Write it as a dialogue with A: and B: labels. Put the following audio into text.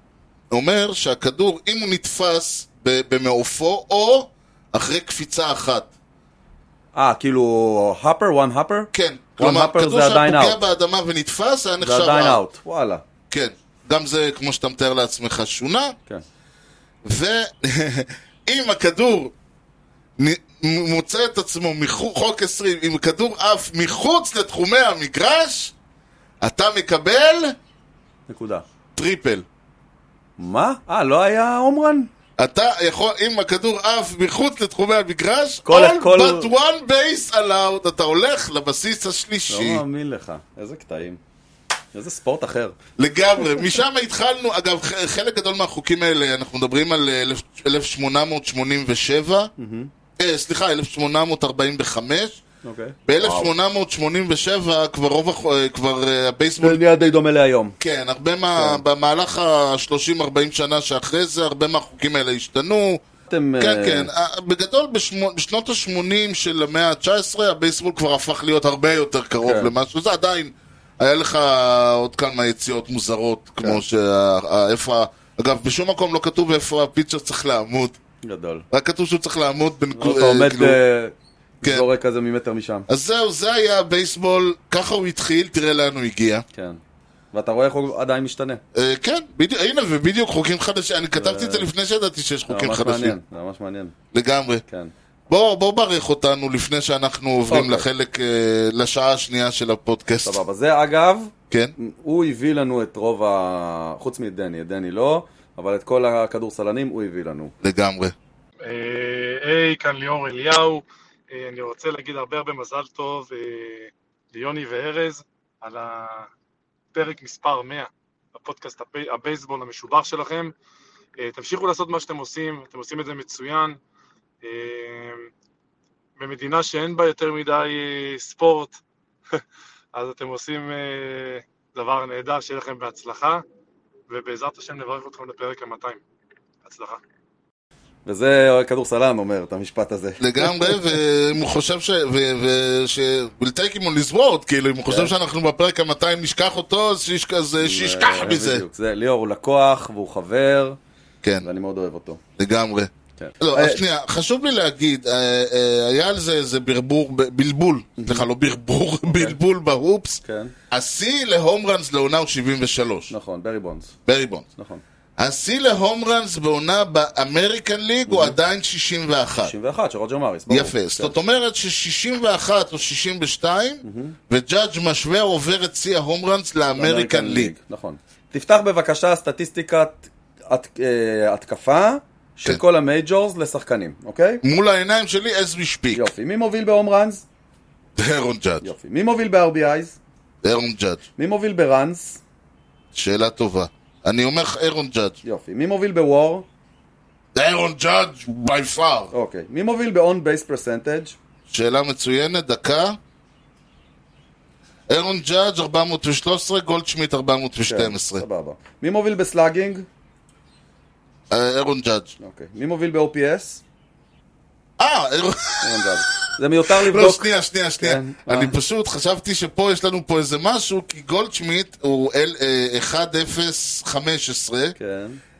A: אומר שהכדור, אם הוא נתפס ב- במעופו, או אחרי קפיצה אחת.
B: אה, כאילו, הפר, וואן הפר?
A: כן.
B: One
A: כלומר,
B: hopper
A: כדור
B: זה
A: שהיה
B: עדיין
A: פוגע
B: out.
A: באדמה ונתפס, היה
B: זה
A: נחשב
B: עדיין
A: out.
B: אאוט. וואלה.
A: כן. גם זה, כמו שאתה מתאר לעצמך, שונה.
B: כן.
A: ואם הכדור נ- מוצא את עצמו מחוץ, חוק 20, אם הכדור עף מחוץ לתחומי המגרש, אתה מקבל
B: נקודה.
A: טריפל.
B: מה? אה, לא היה הומרן?
A: אתה יכול, אם הכדור עף מחוץ לתחומי המגרש,
B: כל-
A: all
B: כל-
A: but one base allowed, אתה הולך לבסיס
B: לא
A: השלישי.
B: מאמין לך. איזה קטעים. איזה ספורט אחר.
A: לגמרי, משם התחלנו, אגב, ח- חלק גדול מהחוקים האלה, אנחנו מדברים על אה, אלף- 1887, אה, סליחה, 1845,
B: אוקיי.
A: ב-1887 כבר רוב, הח- אה, כבר אה,
B: זה
A: הבייסבול,
B: נהיה די דומה להיום.
A: כן, הרבה מה, במהלך ה-30-40 שנה שאחרי זה, הרבה מהחוקים האלה השתנו.
B: אתם,
A: כן,
B: אה,
A: כן, אה, בגדול בשמו- בשנות ה-80 של המאה ה-19 הבייסבול כבר הפך להיות הרבה יותר קרוב
B: כן.
A: למה שזה, עדיין היה לך עוד כמה יציאות מוזרות,
B: כן.
A: כמו שה- ה- איפה, ה- אגב, בשום מקום לא כתוב איפה הפיצ'ר צריך לעמוד,
B: גדול.
A: רק כתוב שהוא צריך לעמוד בין...
B: אתה
A: אה,
B: עומד,
A: כאילו-
B: אה,
A: כן.
B: זורק כזה ממטר משם.
A: אז זהו, זה היה הבייסבול, ככה הוא התחיל, תראה לאן הוא הגיע.
B: כן. ואתה רואה איך הוא עדיין משתנה.
A: אה, כן, בדיוק, הנה, ובדיוק חוקים חדשים, אני כתבתי את זה לפני שידעתי שיש
B: זה
A: חוקים
B: אה, ממש
A: חדשים,
B: מעניין, זה ממש מעניין,
A: לגמרי.
B: כן.
A: בוא, בוא ברך אותנו לפני שאנחנו עוברים
B: אוקיי.
A: לחלק, אה, לשעה השנייה של הפודקאסט.
B: סבבה. זה אגב,
A: כן,
B: הוא הביא לנו את רוב ה... חוץ מדני, את דני לא, אבל את כל הכדורסלנים הוא הביא לנו.
A: לגמרי.
C: אה, היי, כאן ליאור אליהו. אה, אני רוצה להגיד הרבה הרבה מזל טוב אה, ליוני וארז על הפרק מספר 100, הפודקאסט הבי- הבייסבול המשובח שלכם. אה, תמשיכו לעשות מה שאתם עושים, אתם עושים את זה מצוין. אה, במדינה שאין בה יותר מדי אה, ספורט, אז אתם עושים אה, דבר נהדר, שיהיה לכם בהצלחה, ובעזרת השם נברך אתכם לפרק ה-200. הצלחה.
B: וזה כדורסלן אומר את המשפט הזה.
A: לגמרי, ואם הוא חושב ש... ו- ו- ש... we'll take him on his word, כאילו, אם הוא חושב שאנחנו בפרק ה-200 נשכח אותו, אז שישכח- אז, אה, שישכח
B: כן. אה,
A: מזה.
B: בדיוק. זה, ליאור הוא לקוח והוא חבר,
A: כן,
B: ואני מאוד אוהב אותו.
A: לגמרי.
B: כן.
A: לא,
B: אה,
A: אז שנייה, חשוב לי להגיד, אה, אה, היה על זה איזה ברבור, ב- בלבול,
B: Mhm.
A: סליחה, לא ברבור, בלבול בהופס.
B: כן,
A: השיא להום ראנס לעונה הוא 73,
B: נכון, ברי בונדס,
A: ברי בונדס.
B: נכון.
A: השיא להום ראנס בעונה באמריקן ליג הוא עדיין 61.
B: 91 של רוג'ר מריס, ברור. כן.
A: יפה, זאת אומרת ש-61 או 62, וג'אדג' משווה עובר את שיא ההום ראנס לאמריקן ליג.
B: כן. נכון. תפתח בבקשה סטטיסטיקת הת- אה, התקפה של
A: כן.
B: כל המייג'ורס לשחקנים, אוקיי?
A: מול העיניים שלי, as we speak,
B: יופי. מי מוביל בהום ראנס?
A: אירון ג'אדג'.
B: יופי. מי מוביל ב-RBI's?
A: אירון ג'אדג',
B: מי מוביל בראנס?
A: שאלה טובה. אני אומר לך אירון ג'אדג'.
B: יופי. מי מוביל בוור?
A: אירון ג'אדג' בי פאר.
B: אוקיי. מי מוביל ב-on base percentage? כן,
A: שאלה מצוינת, דקה. אירון ג'אדג' 413, גולדשמיט
B: כן,
A: 412.
B: סבבה. מי מוביל בסלאגינג?
A: אה, אירון ג'אדג'.
B: אוקיי. מי מוביל ב-OPS?
A: אה, אירון...
B: אירון ג'אדג'. זה מיותר
A: לא,
B: לבדוק.
A: שנייה, שנייה, שנייה.
B: כן,
A: אני
B: מה?
A: פשוט חשבתי שפה יש לנו פה איזה משהו, כי גולדשמיט הוא אל- אה, 1-0-15,
B: כן.